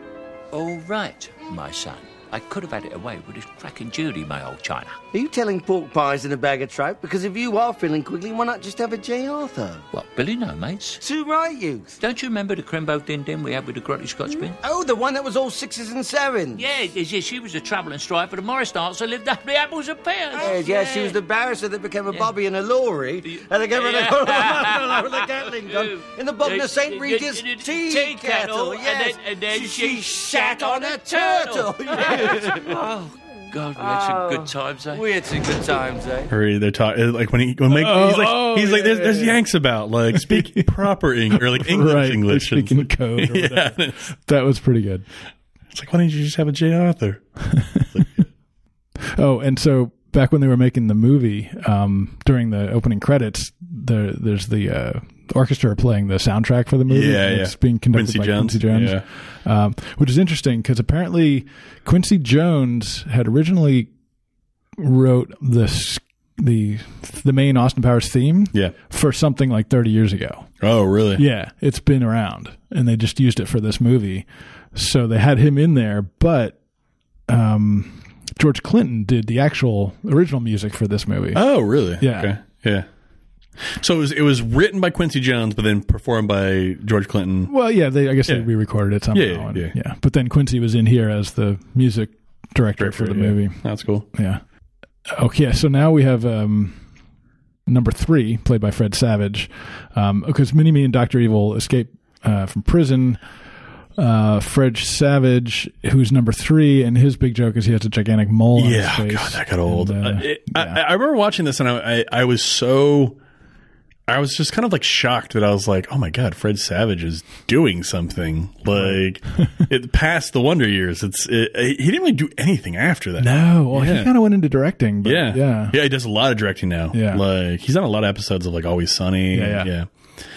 All right, my son. I could have had it away with this cracking Judy, my old China. Are you telling pork pies and a bag of trout? Because if you are feeling quickly, why not just have a J. Arthur? What, Billy? No, mates. Too right, you. Don't you remember the Crembo Din Din we had with the grotty Scotch bin? Oh, the one that was all sixes and sevens. Yeah, yeah, yeah, she was a trouble and strife for the Morris dancer lived up the apples and pears. Oh, Yes, yes, she was the barrister that became a bobby in a lorry, and they gave her Yeah. the, with a Gatling gun Ah. in the bottom of St. Regis Yeah. tea kettle. and Yes, then- and then she sat on a turtle. turtle. Yes. Oh, God, we had some good times, eh? We had some good times, eh? Or they're talking like when he when like, Oh, he's like oh, he's like yeah, there's, yeah, there's yeah. Yanks about like speak proper English or like English Right, English they're speaking It's like- code or Yeah, whatever. it's, That was pretty good. it's like why don't you just have a J Arthur? Oh, and so back when they were making the movie, um, during the opening credits, there, there's the uh, orchestra playing the soundtrack for the movie. Yeah, and yeah. It's being conducted Quincy by Jones, Quincy Jones, yeah. um, which is interesting because apparently Quincy Jones had originally wrote the s- the the main Austin Powers theme Yeah. for something like 30 years ago. Oh, really? Yeah, it's been around, and they just used it for this movie. So they had him in there, but um, George Clinton did the actual original music for this movie. Oh, really? Yeah. Okay. Yeah. So it was it was written by Quincy Jones, but then performed by George Clinton. Well, yeah, they I guess they Yeah. re-recorded it somehow. Yeah, yeah, and- yeah. But then Quincy was in here as the music director, for the yeah. movie. That's cool. Yeah. Okay, so now we have um, number three, played by Fred Savage, um, because Mini Me and Doctor Evil escape uh, from prison. Uh, Fred Savage, who's number three, and his big joke is he has a gigantic mole. on his Yeah, face. God, that got old. And, uh, I, it- I, I remember watching this, and I, I, I was so, I was just kind of like shocked that I was like, oh my god, Fred Savage is doing something like it past the Wonder Years. It's it, uh, he didn't really do anything after that. no, well, yeah. he kind of went into directing. But yeah, yeah, he does a lot of directing now. Yeah. like he's on a lot of episodes of like Always Sunny. Yeah, yeah.